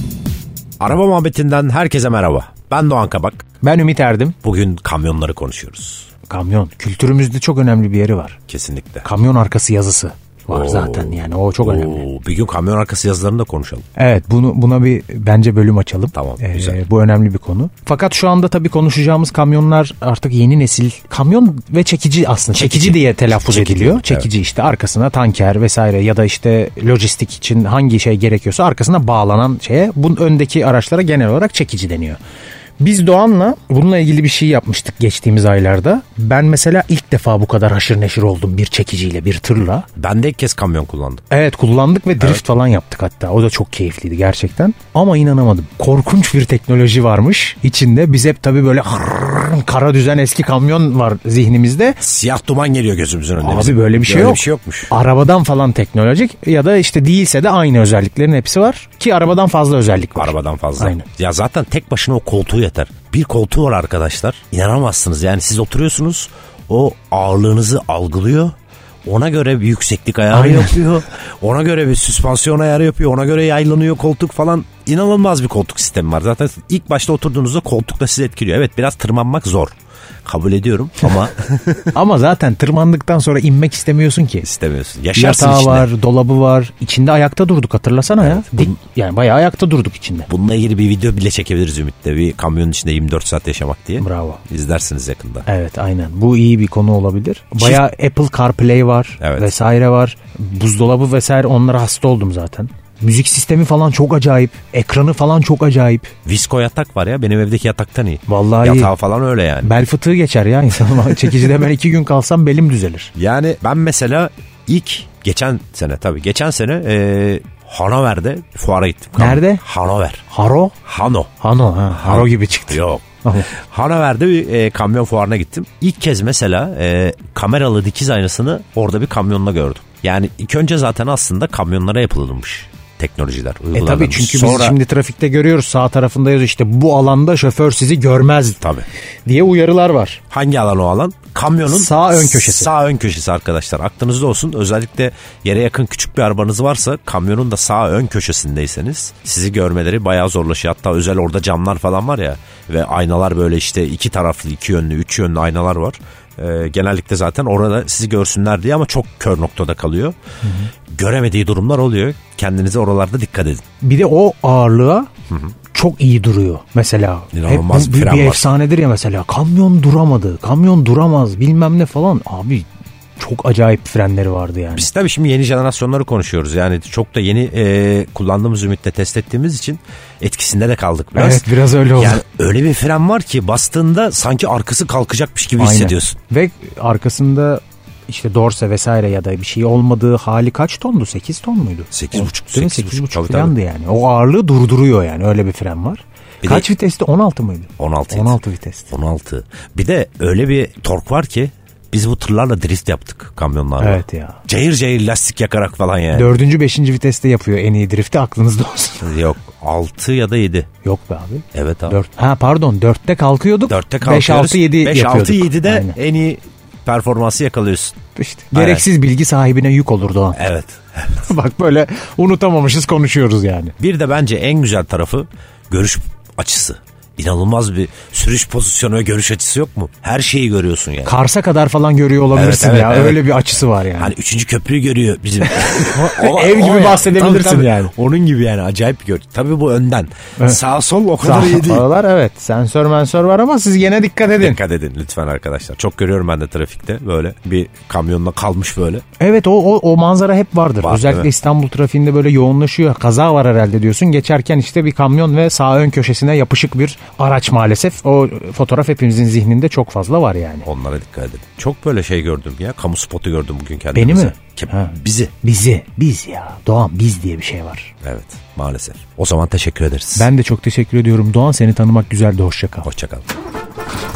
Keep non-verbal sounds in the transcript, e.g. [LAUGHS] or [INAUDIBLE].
Araba muhabbetinden herkese merhaba. Ben Doğan Kabak. Ben Ümit Erdim. Bugün kamyonları konuşuyoruz. Kamyon. Kültürümüzde çok önemli bir yeri var. Kesinlikle. Kamyon arkası yazısı var Oo. zaten yani o çok önemli. Oo, bir gün kamyon arkası yazılarını da konuşalım. Evet bunu buna bir bence bölüm açalım. Ee, Tamam, güzel. Bu önemli bir konu. Fakat şu anda tabii konuşacağımız kamyonlar artık yeni nesil kamyon ve çekici aslında. Çekici, Çekici. diye telaffuz Çekici, ediliyor. evet. Çekici işte arkasına tanker vesaire ya da işte lojistik için hangi şey gerekiyorsa arkasına bağlanan şeye bunun öndeki araçlara genel olarak çekici deniyor. Biz Doğan'la bununla ilgili bir şey yapmıştık geçtiğimiz aylarda. Ben mesela ilk defa bu kadar haşır neşir oldum bir çekiciyle, bir tırla. Ben de ilk kez kamyon kullandım. Evet kullandık ve drift falan yaptık hatta. O da çok keyifliydi gerçekten. Ama inanamadım. Korkunç bir teknoloji varmış içinde. Biz hep tabii böyle "Hırrrr" kara düzen eski kamyon var zihnimizde. Siyah duman geliyor gözümüzün önüne. Abi bizim. böyle bir şey yok. bir şey yokmuş. Arabadan falan teknolojik ya da işte değilse de aynı özelliklerin hepsi var. Ki arabadan fazla özellik var. Arabadan fazla. Aynen. Ya zaten tek başına o koltuğu yeter. Bir koltuğu var arkadaşlar. İnanamazsınız yani siz oturuyorsunuz. O ağırlığınızı algılıyor. Ona göre bir yükseklik ayarı Aynen. yapıyor. Ona göre bir süspansiyon ayarı yapıyor. Ona göre yaylanıyor koltuk falan. İnanılmaz bir koltuk sistemi var. Zaten ilk başta oturduğunuzda koltuk da sizi etkiliyor. Evet biraz tırmanmak zor. Kabul ediyorum [LAUGHS] ama Ama zaten tırmandıktan sonra inmek istemiyorsun ki. istemiyorsun. Yaşarsın Yatağı içinde. var, dolabı var. İçinde ayakta durduk hatırlasana ya. Dik, bun- yani bayağı ayakta durduk içinde. Bununla ilgili bir video bile çekebiliriz Ümit'le. Bir kamyonun içinde 24 saat yaşamak diye. Bravo. İzlersiniz yakında. Evet aynen. Bu iyi bir konu olabilir. Baya Apple CarPlay var Evet. vesaire var. Buzdolabı vesaire onlara hasta oldum zaten. Müzik sistemi falan çok acayip. Ekranı falan çok acayip. Visko yatak var ya benim evdeki yataktan iyi. Vallahi Yatağı falan öyle yani. bel fıtığı geçer ya insan. [LAUGHS] Çekicide ben iki gün kalsam belim düzelir. Yani ben mesela ilk geçen sene tabii geçen sene e, Hanover'de fuara gittim. Nerede? Hanover. Haro? Hano. Hano ha. Haro gibi çıktı. [LAUGHS] Yok. Aha. Hanover'de bir e, kamyon fuarına gittim. İlk kez mesela e, kameralı dikiz aynasını orada bir kamyonla gördüm. Yani ilk önce zaten aslında kamyonlara yapılmış teknolojiler. E uygulanmış. tabii çünkü Sonra- biz şimdi trafikte görüyoruz sağ tarafında yazıyor işte bu alanda şoför sizi görmez Tabii. diye uyarılar var. Hangi alan o alan? Kamyonun Sağ ön köşesi. Sağ ön köşesi arkadaşlar. Aklınızda olsun. Özellikle yere yakın küçük bir arabanız varsa kamyonun da sağ ön köşesindeyseniz sizi görmeleri bayağı zorlaşıyor. Hatta özel orada camlar falan var ya ve aynalar böyle işte iki taraflı, iki yönlü, üç yönlü aynalar var. Ee, genellikle zaten orada sizi görsünler diye ama çok kör noktada kalıyor. Göremediği durumlar oluyor. Kendinize oralarda dikkat edin. Bir de o ağırlığa çok iyi duruyor mesela. İnanılmaz bir Hep bu- bir, fren bir var. efsanedir ya mesela. Kamyon duramadı, kamyon duramaz bilmem ne falan. Abi çok acayip frenleri vardı yani. Biz tabii şimdi yeni jenerasyonları konuşuyoruz. Yani çok da yeni e, kullandığımız ümitle test ettiğimiz için etkisinde de kaldık biraz. Evet, biraz öyle oldu. Yani öyle bir fren var ki bastığında sanki arkası kalkacakmış gibi Aynen. hissediyorsun. Ve arkasında işte dorse vesaire ya da bir şey olmadığı hali kaç tondu? 8 ton muydu? Sekiz O- buçuk, Değil mi? sekiz 8,5 buçuk, tabii, falandı yani. O ağırlığı durduruyor yani öyle bir fren var. Bir kaç viteste? 16 mıydı? 16 ydi. 16 viteste. 16. Bir de öyle bir tork var ki biz bu tırlarla drift yaptık kamyonlarla. Evet ya. Cayır cayır lastik yakarak falan yani. Dördüncü, beşinci viteste yapıyor en iyi drifti aklınızda olsun. Yok 6 ya da 7. Yok be abi. Evet abi. Dört. Ha pardon dörtte kalkıyorduk. 4'te 5 kalkıyoruz. 6 7 yapıyorduk. 5-6-7'de Aynen. en iyi performansı yakalıyorsun. İşte gereksiz bilgi sahibine yük olur Doğan. Evet. [LAUGHS] Bak böyle unutamamışız konuşuyoruz yani. Bir de bence en güzel tarafı görüş açısı. İnanılmaz bir sürüş pozisyonu ve görüş açısı yok mu? Her şeyi görüyorsun yani. Karsa kadar falan görüyor olabilirsin Evet, evet, ya. evet. Öyle bir açısı var yani. Hani üçüncü köprüyü görüyor [LAUGHS] bizim. Ev gibi ya. bahsedebilirsin Tabii, tabii. yani. Onun gibi yani acayip bir görüş. Tabii bu önden. Sağ sol o kadar iyi değil. Aralar evet. Sensör mensör var ama siz gene dikkat [LAUGHS] edin. Dikkat edin lütfen arkadaşlar. Çok görüyorum ben de trafikte böyle bir kamyonla kalmış böyle. Evet o, o, o manzara hep vardır. Var, Özellikle evet. İstanbul trafiğinde böyle yoğunlaşıyor. Kaza var herhalde diyorsun. Geçerken işte bir kamyon ve sağ ön köşesine yapışık bir araç maalesef. O fotoğraf hepimizin zihninde çok fazla var yani. Onlara dikkat edin. Çok böyle şey gördüm ya. Kamu spotu gördüm bugün Beni kendimize. mi? Ke- Ha. Bizi. Bizi, biz ya. Doğan biz diye bir şey var. Evet maalesef. O zaman teşekkür ederiz. Ben de çok teşekkür ediyorum. Doğan seni tanımak güzeldi. Hoşça kal. Hoşçakalın.